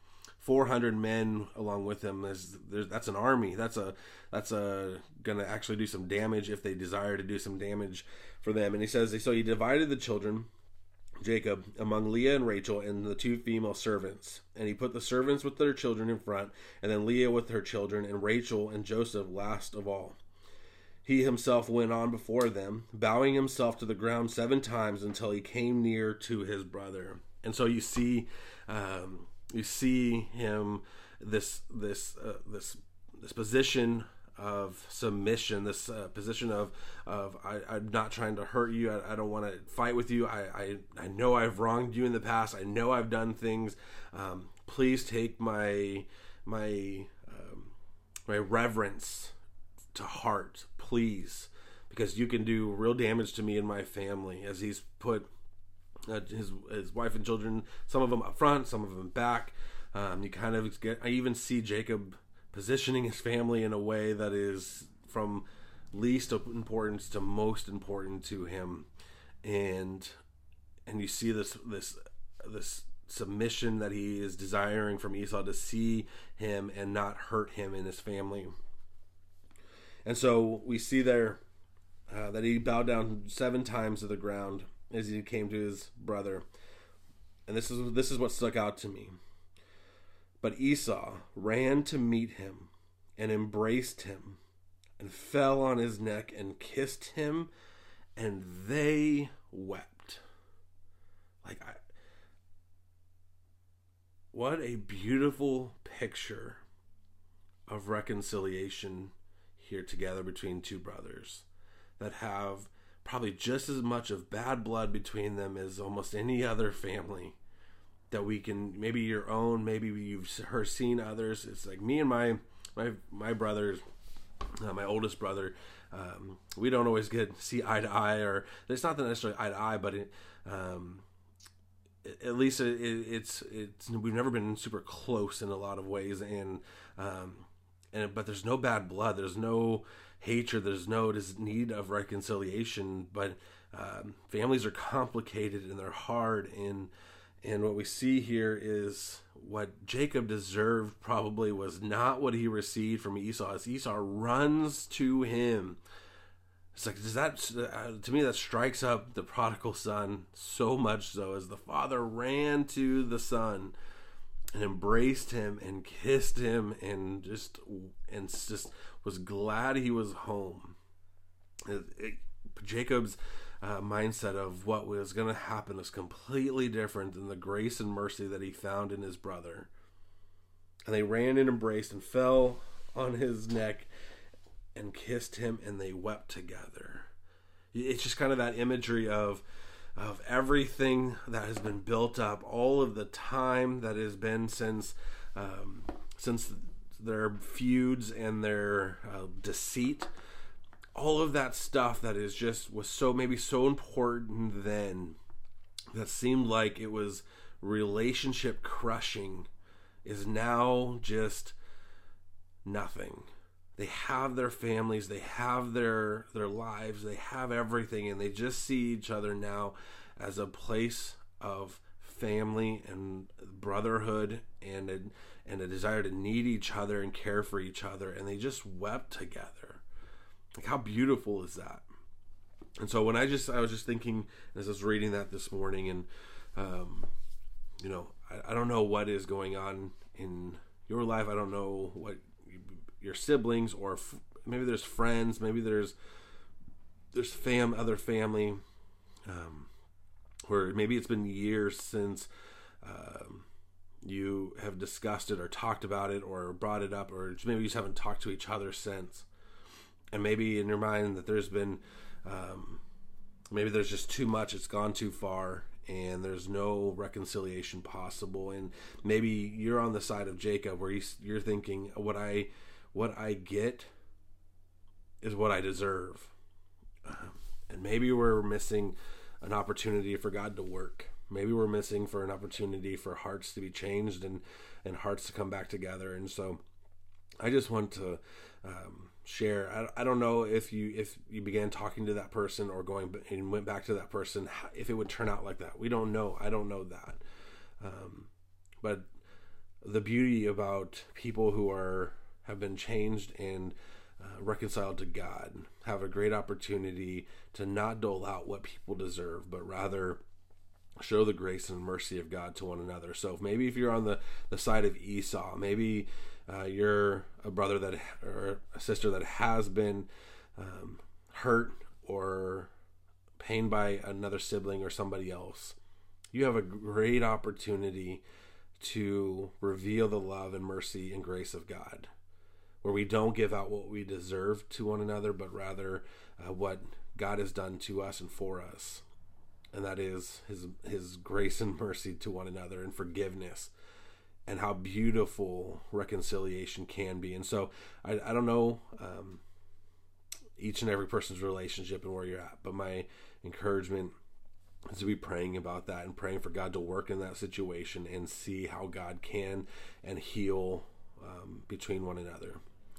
400 men along with him is that's an army. That's a that's a gonna actually do some damage if they desire to do some damage for them. And he says so he divided the children jacob among leah and rachel and the two female servants. And he put the servants with their children in front and then leah with her children and rachel and joseph last of all. He himself went on before them bowing himself to the ground seven times until he came near to his brother. And so you see um, you see him this this uh, this this position of submission, this uh, position of of I, am not trying to hurt you. I, I don't want to fight with you. I, I, I know I've wronged you in the past. I know I've done things. Um, please take my my um, my reverence to heart, please, because you can do real damage to me and my family. As he's put uh, his his wife and children, some of them up front, some of them back. Um, you kind of get. I even see Jacob positioning his family in a way that is from least importance to most important to him, and and you see this this this submission that he is desiring from Esau to see him and not hurt him and his family. And so we see there uh, that he bowed down seven times to the ground as he came to his brother. And this is this is what stuck out to me. But Esau ran to meet him and embraced him and fell on his neck and kissed him and they wept. Like I what a beautiful picture of reconciliation here together between two brothers that have probably just as much of bad blood between them as almost any other family that we can maybe your own maybe you've heard seen others. It's like me and my my my brothers uh, my oldest brother um, we don't always get see eye to eye or it's not necessarily eye to eye but it, um, at least it, it's it's we've never been super close in a lot of ways and um, and but there's no bad blood. There's no hatred. There's no need of reconciliation, but um, families are complicated and they're hard. And and what we see here is what Jacob deserved probably was not what he received from Esau. As Esau runs to him, it's like does that uh, to me that strikes up the prodigal son so much so as the father ran to the son and embraced him and kissed him and just and just was glad he was home. It, it, Jacob's uh, mindset of what was going to happen was completely different than the grace and mercy that he found in his brother. And they ran and embraced and fell on his neck and kissed him and they wept together. It's just kind of that imagery of of everything that has been built up, all of the time that has been since um, since their feuds and their uh, deceit, all of that stuff that is just was so maybe so important then that seemed like it was relationship crushing is now just nothing. They have their families they have their their lives they have everything and they just see each other now as a place of family and brotherhood and a, and a desire to need each other and care for each other and they just wept together. Like how beautiful is that? And so when i just i was just thinking as i was reading that this morning and um, you know I, I don't know what is going on in your life. I don't know what your siblings or f- maybe there's friends maybe there's there's fam other family um, where maybe it's been years since um, you have discussed it or talked about it or brought it up or maybe you just haven't talked to each other since and maybe in your mind that there's been um, maybe there's just too much it's gone too far and there's no reconciliation possible and maybe you're on the side of jacob where you're thinking what i what I get is what I deserve. Um, and maybe we're missing an opportunity for God to work. Maybe we're missing for an opportunity for hearts to be changed and, and hearts to come back together. And so I just want to um, share. I, I don't know if you if you began talking to that person or going and went back to that person, if it would turn out like that. We don't know. I don't know that. Um, but the beauty about people who are have been changed and uh, reconciled to God, have a great opportunity to not dole out what people deserve, but rather show the grace and mercy of God to one another. So maybe if you're on the, the side of Esau, maybe uh, you're a brother that or a sister that has been um, hurt or pained by another sibling or somebody else, you have a great opportunity to reveal the love and mercy and grace of God where we don't give out what we deserve to one another, but rather uh, what God has done to us and for us. And that is his his grace and mercy to one another and forgiveness and how beautiful reconciliation can be. And so I, I don't know um, each and every person's relationship and where you're at, but my encouragement is to be praying about that and praying for God to work in that situation and see how God can and heal um, between one another.